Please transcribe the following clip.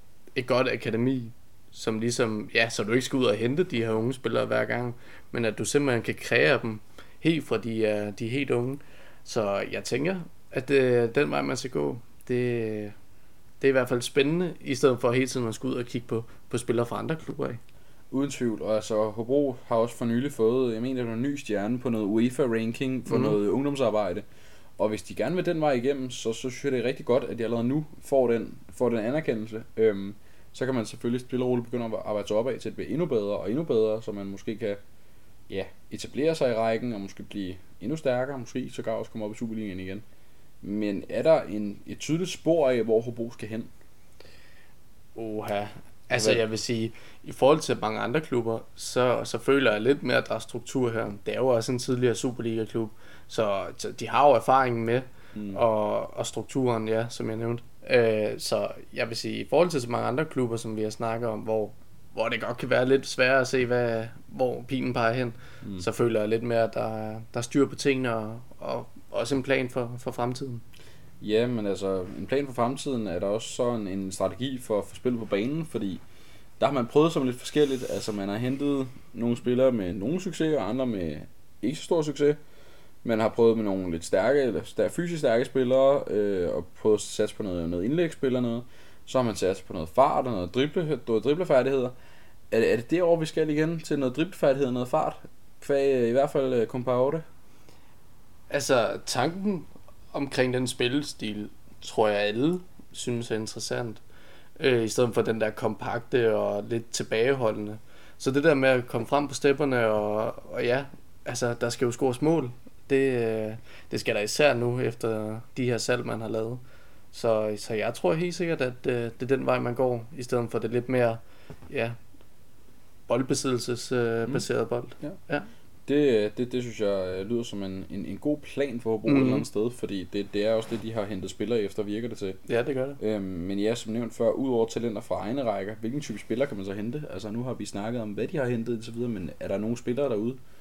et godt akademi, som ligesom, ja, så du ikke skal ud og hente de her unge spillere hver gang, men at du simpelthen kan kreere dem helt fra de er, de er helt unge. Så jeg tænker, at det, den vej, man skal gå, det, det er i hvert fald spændende, i stedet for hele tiden at skulle ud og kigge på, på spillere fra andre klubber. Ikke? Uden tvivl, og altså Hobro har også for nylig fået, jeg mener, en ny stjerne på noget UEFA-ranking for mm. noget ungdomsarbejde. Og hvis de gerne vil den vej igennem, så, så synes jeg, det er rigtig godt, at de allerede nu får den, får den anerkendelse. Øhm, så kan man selvfølgelig stille og roligt begynde at arbejde sig opad til at blive endnu bedre og endnu bedre, så man måske kan ja, etablere sig i rækken og måske blive endnu stærkere, måske sågar også komme op i Superligaen igen. Men er der en, et tydeligt spor af, hvor Hobro skal hen? Oha. Altså, jeg vil sige, i forhold til mange andre klubber, så, så føler jeg lidt mere, at der er struktur her. Det er jo også en tidligere Superliga-klub, så, så de har jo erfaringen med, Mm. og, og strukturen, ja, som jeg nævnte. Øh, så jeg vil sige, i forhold til så mange andre klubber, som vi har snakket om, hvor, hvor det godt kan være lidt sværere at se, hvad, hvor pilen peger hen, Mm. så føler jeg lidt mere, at der, er- der er styr på tingene, og, og også en plan for, for fremtiden. Ja, men altså, en plan for fremtiden er der også sådan en strategi for, for spillet på banen, fordi der har man prøvet som lidt forskelligt. Altså, man har hentet nogle spillere med nogle succes, og andre med ikke så stor succes. Man har prøvet med nogle lidt stærke, eller stær- fysisk stærke spillere, øh, og prøvet at satse på noget, noget indlægsspil og noget. Så har man satset på noget fart og noget, drible, noget driblefærdigheder. Er det, er det derovre, vi skal igen til noget driblefærdighed og noget fart? Kvæg øh, i hvert fald øh, Compaorte. Altså, tanken omkring den spillestil, tror jeg alle synes er interessant. Øh, I stedet for den der kompakte og lidt tilbageholdende. Så det der med at komme frem på stepperne, og, og ja, altså, der skal jo scores mål. Det, øh, det skal der især nu, efter de her salg, man har lavet. Så, så jeg tror helt sikkert, at øh, det er den vej, man går, i stedet for det lidt mere, ja, boldbesiddelsesbaseret øh, baseret bold. Det, det, det synes jeg øh, lyder som en, en, en god plan for Hobro mm. et eller andet sted, fordi det, det er også det, de har hentet spillere efter, virker det til. Ja, det gør det. Øhm, men ja, som nævnt før, udover talenter fra egne rækker, hvilken type spiller kan man så hente? Altså nu har vi snakket om, hvad de har hentet og så videre, men er der nogle spillere derude?